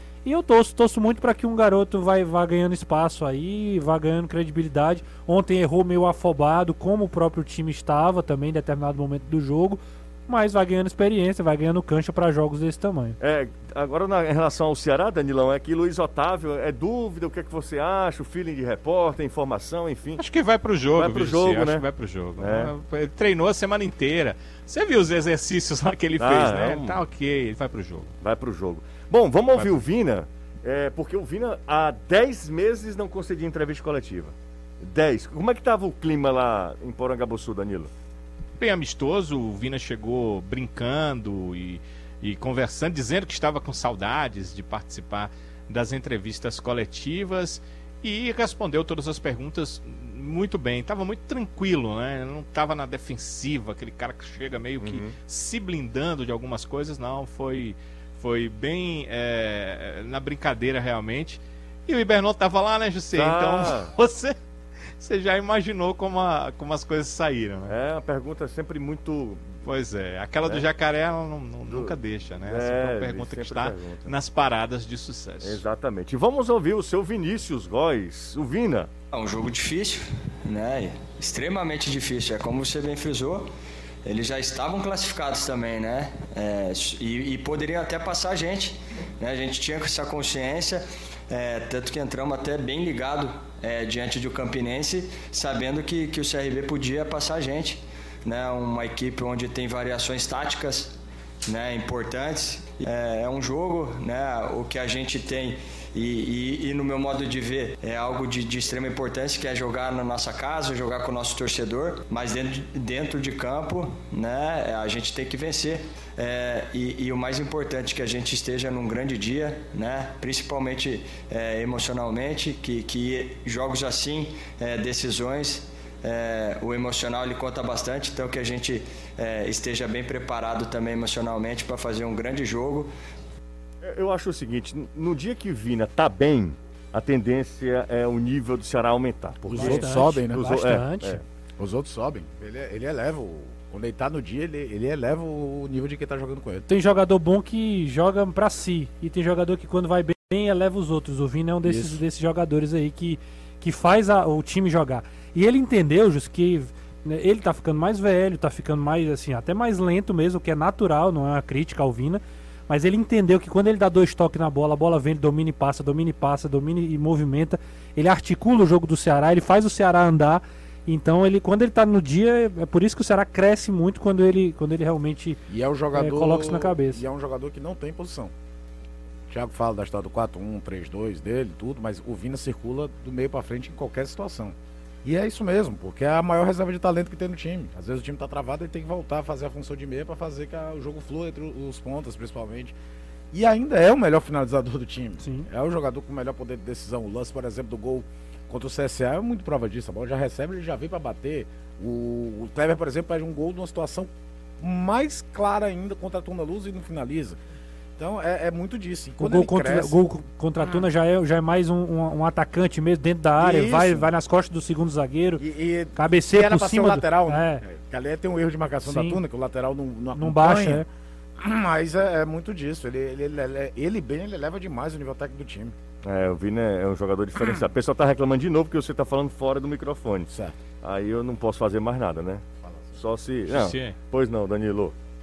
E eu torço, torço muito para que um garoto vai, vá ganhando espaço aí, vá ganhando credibilidade. Ontem errou meio afobado, como o próprio time estava também em determinado momento do jogo. Mas vai ganhando experiência, vai ganhando cancha para jogos desse tamanho. É, agora na, em relação ao Ceará, Danilão, é que Luiz Otávio é dúvida, o que é que você acha, o feeling de repórter, informação, enfim. Acho que vai pro jogo, Vai pro viu, jogo, né? que vai pro jogo. É. Ele treinou a semana inteira. Você viu os exercícios lá que ele Ah, fez, né? é um- Tá ok, ele vai pro jogo. Vai pro jogo. Bom, vamos ouvir o Vina, é, porque o Vina há 10 meses não concedia entrevista coletiva. 10. Como é que tava o clima lá em Porangabuçu, Danilo? Bem amistoso, o Vina chegou brincando e, e conversando, dizendo que estava com saudades de participar das entrevistas coletivas e respondeu todas as perguntas muito bem. Estava muito tranquilo, né? Não estava na defensiva, aquele cara que chega meio que se blindando de algumas coisas, não. Foi, Foi bem é, na brincadeira realmente. E o Ibernon tava lá, né, José? Tá. Então você, você já imaginou como, a- como as coisas saíram, né? É uma pergunta sempre muito. Pois é, aquela do É. jacaré ela não- não- nunca deixa, né? Essa É, é uma pergunta que está pergunta. nas paradas de sucesso. Exatamente. E vamos ouvir o seu Vinícius Góes, o Vina. É um jogo difícil, né? Extremamente difícil. É como você bem frisou. Eles já estavam classificados também, né? É, e, e poderiam até passar a gente. Né? A gente tinha essa consciência, é, tanto que entramos até bem ligado é, diante do Campinense, sabendo que, que o CRB podia passar a gente. Né? Uma equipe onde tem variações táticas né, importantes. É, é um jogo, né, o que a gente tem e, e- e no meu modo de ver é algo de, de extrema importância, que é jogar na nossa casa, jogar com o nosso torcedor, mas dentro, de- dentro de campo, né, a gente tem que vencer. É, e, e o mais importante que a gente esteja num grande dia, né, principalmente é, emocionalmente, que, que jogos assim, é, decisões, é, o emocional ele conta bastante, então que a gente é, esteja bem preparado também emocionalmente para fazer um grande jogo. Eu acho o seguinte: no dia que Vina tá bem, a tendência é o nível do Ceará aumentar. Os Porque outros sobem, né? os o- Bastante. é, é. Os outros sobem. Ele, ele eleva o. Quando ele tá no dia, ele, ele eleva o nível de quem tá jogando com ele. Tem jogador bom que joga pra si. E tem jogador que quando vai bem eleva os outros. O Vina é um desses, Isso. desses jogadores aí que, que faz a- o time jogar. E ele entendeu, Jus, que né, ele tá ficando mais velho, tá ficando mais assim, até mais lento mesmo, que é natural, não é uma crítica ao Vina. Mas ele entendeu que quando ele dá dois toques na bola, a bola vem, domina e passa, domina e passa, domina e movimenta. Ele articula o jogo do Ceará, ele faz o Ceará andar. Então ele, quando ele tá no dia, é por isso que o Ceará cresce muito quando ele, quando ele realmente E é o jogador. É, coloca isso na cabeça. E é um jogador que não tem posição. O Thiago fala da história do 4-1, 3-2 dele, tudo, mas o Vina circula do meio pra frente em qualquer situação. E é isso mesmo, porque é a maior reserva de talento que tem no time. Às vezes o time tá travado e tem que voltar a fazer a função de meia pra fazer que o jogo flua entre os pontas, principalmente. E ainda é o melhor finalizador do time. Sim. É o jogador com o melhor poder de decisão. O lance, por exemplo, do gol contra o CSA é muito prova disso. A bola já recebe, ele já vem pra bater. O, o Kleber, por exemplo, perde um gol numa situação mais clara ainda contra a Tuna Luz e não finaliza. Então é, é muito disso. E O gol contra, cresce, gol contra a Tuna já é, já é mais um, um- um atacante mesmo dentro da área, Isso. vai, vai nas costas do segundo zagueiro, e, e cabeceia era por pra ser cima. o do- lateral, é, né? Que ali tem um erro de marcação Sim. da Tuna, que o lateral não, não, não baixa, é. Mas é, é muito disso. Ele, ele, ele, ele- ele bem, ele eleva demais o nível técnico do time. É, o Vina é um jogador diferenciado. O pessoal tá reclamando de novo porque você tá falando fora do microfone. Certo. Aí eu não posso fazer mais nada, né? Só se. Não, pois não, Danilo.